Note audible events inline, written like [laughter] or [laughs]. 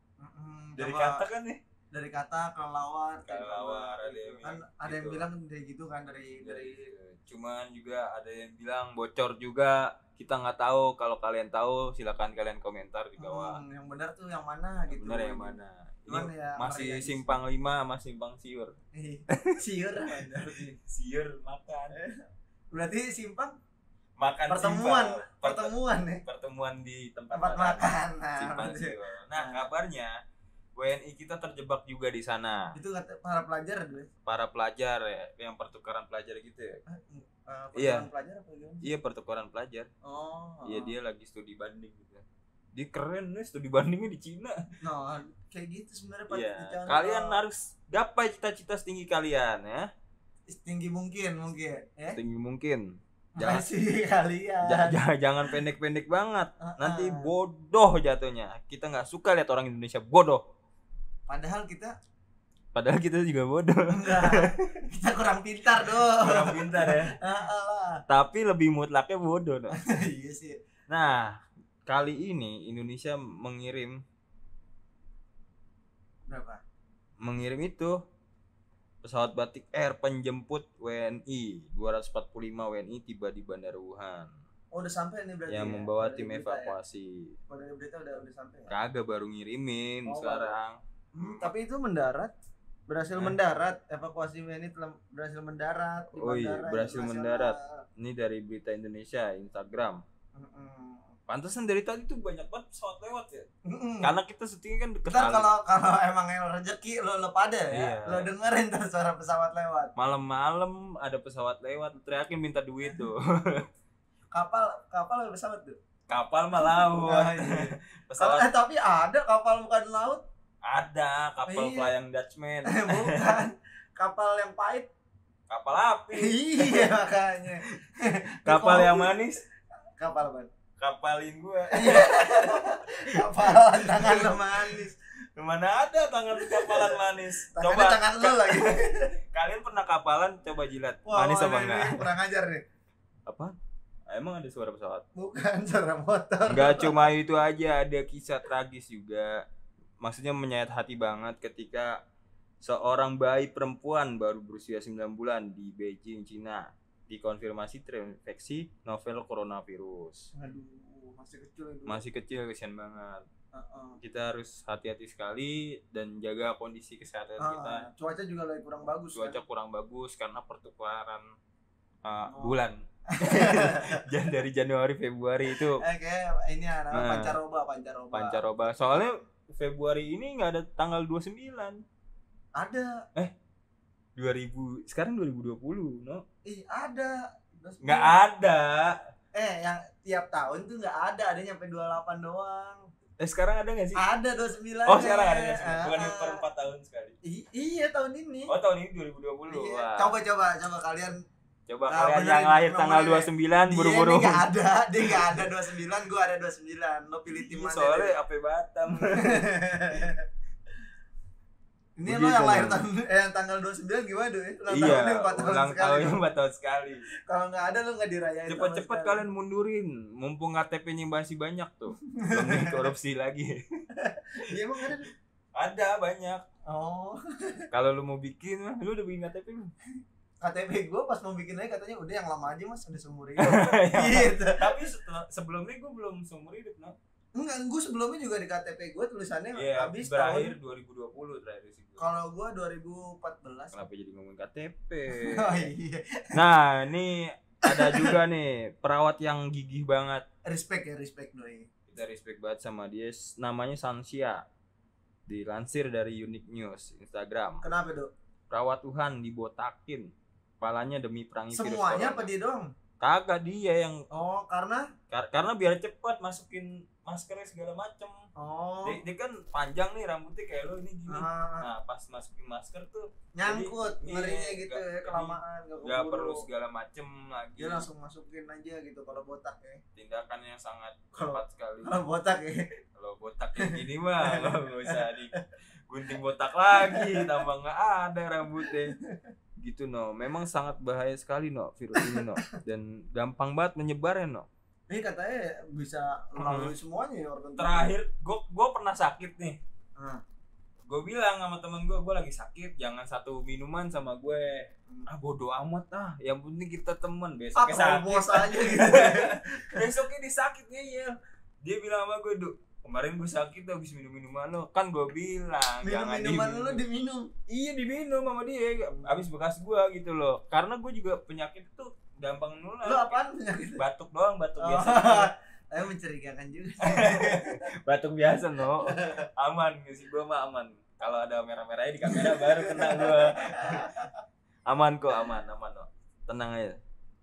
Mm-mm, dari coba- katak kan nih dari kata kelelawar Kelelawar, kelelawar, ada yang kan bilang ada yang gitu. Iya, bilang dari gitu kan dari dari dari cuman juga ada yang bilang bocor juga kita nggak tahu kalau kalian tahu silakan kalian komentar di bawah Hmm, yang benar tuh yang mana Yang gitu benar yang mana Cuman ini ya, masih mereka- [laughs] simpang lima masih simpang siur Ih, Iya, siur siur makan berarti simpang makan pertemuan simpang. Pert- pertemuan ya pertemuan di tempat, tempat makan, makan nah, simpang berarti- siur nah kabarnya WNI kita terjebak juga di sana itu kata para pelajar ya? Eh, dulu para pelajar ya yang pertukaran pelajar gitu ya Iya. iya. pelajar apa gimana iya pertukaran pelajar oh Iya dia lagi studi banding gitu. Dia keren nih studi bandingnya di Cina. no kayak gitu sebenarnya Pak. Iya. Jangan- Kalian oh, harus gapai cita-cita setinggi kalian ya. setinggi mungkin mungkin ya Setinggi mungkin. Jangan [laughs] masih kalian ja- ja- jangan pendek-pendek banget. Ah, Nanti ah. bodoh jatuhnya. Kita nggak suka lihat orang Indonesia bodoh. padahal kita Padahal kita juga bodoh. enggak kita kurang pintar dong [laughs] Orang pintar ya. ah, ah, lah. Tapi lebih mutlaknya bodoh. no. [laughs] iya sih Nah, kali ini Indonesia mengirim berapa mengirim itu pesawat Batik Air penjemput WNI 245 WNI tiba di Bandar Wuhan. Oh udah sampai nih berarti. yang ya? membawa Udah tim ada berita ya? evakuasi. Udah ada berita udah udah sampai. ya? Kagak baru ngirimin Oh, sekarang. Hmm, tapi itu mendarat berhasil Hah? mendarat evakuasi ini telah berhasil mendarat di Oh iya, bandara berhasil internasional. mendarat. Ini dari berita Indonesia, Instagram. Mm-mm. Pantesan dari tadi tuh banyak banget pesawat lewat ya. Mm-mm. Karena kita syutingnya kan deket Hmm. Ntar sana. kalau kalau emang yang rezeki lo lo pada Iya. ya, lo dengerin tuh suara pesawat lewat. Malam-malam ada pesawat lewat, teriakin minta duit [laughs] tuh. Kapal kapal apa pesawat tuh. Kapal mah laut. [laughs] Kapal, Pesawat eh, tapi ada kapal bukan laut, [laughs] ada, kapal Iya. pelayang Dutchman, Eh, bukan kapal yang pahit. kapal api, iya makanya. kapal yang manis, kapal ban. [laughs] kapalin gua. Kapalan tangan lo manis. Mana ada tangan kapalan manis? Tangannya Coba tangan lo lagi. kalian pernah kapalan coba jilat [laughs] Wah, manis wah, apa ini- enggak? ini Kurang ajar nih. Apa? Emang ada suara pesawat? Bukan suara motor. Enggak cuma itu aja, ada kisah tragis juga. Maksudnya menyayat hati banget ketika seorang bayi perempuan baru berusia 9 bulan di Beijing, Cina dikonfirmasi terinfeksi novel coronavirus. Aduh, masih kecil Ah, itu. Masih kecil kesian banget. Heeh. Kita harus hati-hati sekali dan jaga kondisi kesehatan kita. Ah, cuaca juga lagi kurang bagus kan? Cuaca kurang bagus karena pertukaran uh, Oh. [laughs] bulan. [laughs] Jan- dari Januari Februari itu Eh, kayak ini ya, namanya Nah. pancaroba, pancaroba. pancaroba. Soalnya Februari ini nggak ada tanggal 29. Ada, 2000 sekarang 2020, no? ih ada. Terus- Nggak ada. Eh, yang tiap tahun tuh nggak ada, ada nyampe 28 doang. Eh sekarang ada nggak sih? Ada 29. oh, sekarang ada Nek. 29. Bukan Ah, per 4 tahun sekali. i- iya tahun ini. Oh, tahun ini 2020. Iya. Wah. Coba coba coba kalian Coba Nah, kalian benerin, yang lahir benerin. tanggal 29 buru-buru. Iya, Dia nggak ada, dia nggak ada 29, gua ada 29. Lo pilih tim Iya, mana? [laughs] Soalnya apa [laughs] Batam. ini lo Begitu, yang lahir Bang. tahun eh, yang tanggal 29 gimana doi? Ulang iya, tahunnya empat tahun ulang sekali. tahunnya 4 tahun sekali. Kalau nggak ada lo nggak dirayain. sama Cepet-cepet sekali. kalian mundurin, mumpung KTP-nya masih banyak tuh. [laughs] Belum dikorupsi lagi. Iya emang ada. Doi? Ada banyak. Oh, Kalau lu mau bikin, mah, lu udah bikin KTP belum? KTP gua pas mau bikin aja katanya udah yang lama aja mas udah seumur hidup. [laughs] Iya. gitu. Tapi setelah- sebelumnya gue belum seumur hidup, no? Enggak, gua sebelumnya juga di KTP gua tulisannya Iya, habis berakhir tahun 2020 terakhir sih. gua. kalau gua 2014. Kenapa jadi ngomong [laughs] KTP? Oh iya, nah, ini ada juga nih perawat yang gigih banget. respect ya respect doi. Kita respect banget sama dia. S- Namanya Sansia. Dilansir dari Unique News Instagram. Kenapa dok? Perawat Tuhan dibotakin kepalanya demi perangi Semuanya virus corona. apa dia doang? Kagak dia yang Oh karena kar- karena biar cepat masukin maskernya segala macem. Oh, Dia, dia kan panjang nih rambutnya kayak lo ini gini. ah, Nah, pas masukin masker tuh nyangkut Jadi, ngerinya iya, gitu nggak- ya jadi kelamaan nggak nggak keburu. perlu iya. segala macem lagi dia langsung masukin aja gitu kalau botak ya [laughs] tindakan yang sangat Kalau- cepat sekali kalau botak ya kalau botak kayak gini mah [laughs] nggak usah digunting botak lagi tambah nggak ada rambutnya gitu no memang sangat bahaya sekali no virus ini no dan gampang banget menyebarnya no ini katanya bisa melalui semuanya ya organ Hmm. tubuh. terakhir gue gue pernah sakit nih Hmm. gue bilang sama temen gue gue lagi sakit jangan satu minuman sama gue Hmm. ah bodo amat ah yang penting kita temen ah besoknya sakit terobos aja gitu besoknya dia sakit ngeyel dia bilang sama gue duk kemarin gue sakit tuh habis minum minuman lo kan gue bilang [laughs] minum jangan minuman diminum." lu diminum iya diminum sama dia habis bekas gue gitu loh karena gue juga penyakit itu gampang nular lu apaan penyakit batuk doang batuk oh, biasa [laughs] tapi mencurigakan juga batuk biasa [laughs] no aman gak sih gue mah aman kalau ada merah-merahnya di kamera baru kena gue aman kok aman aman no tenang aja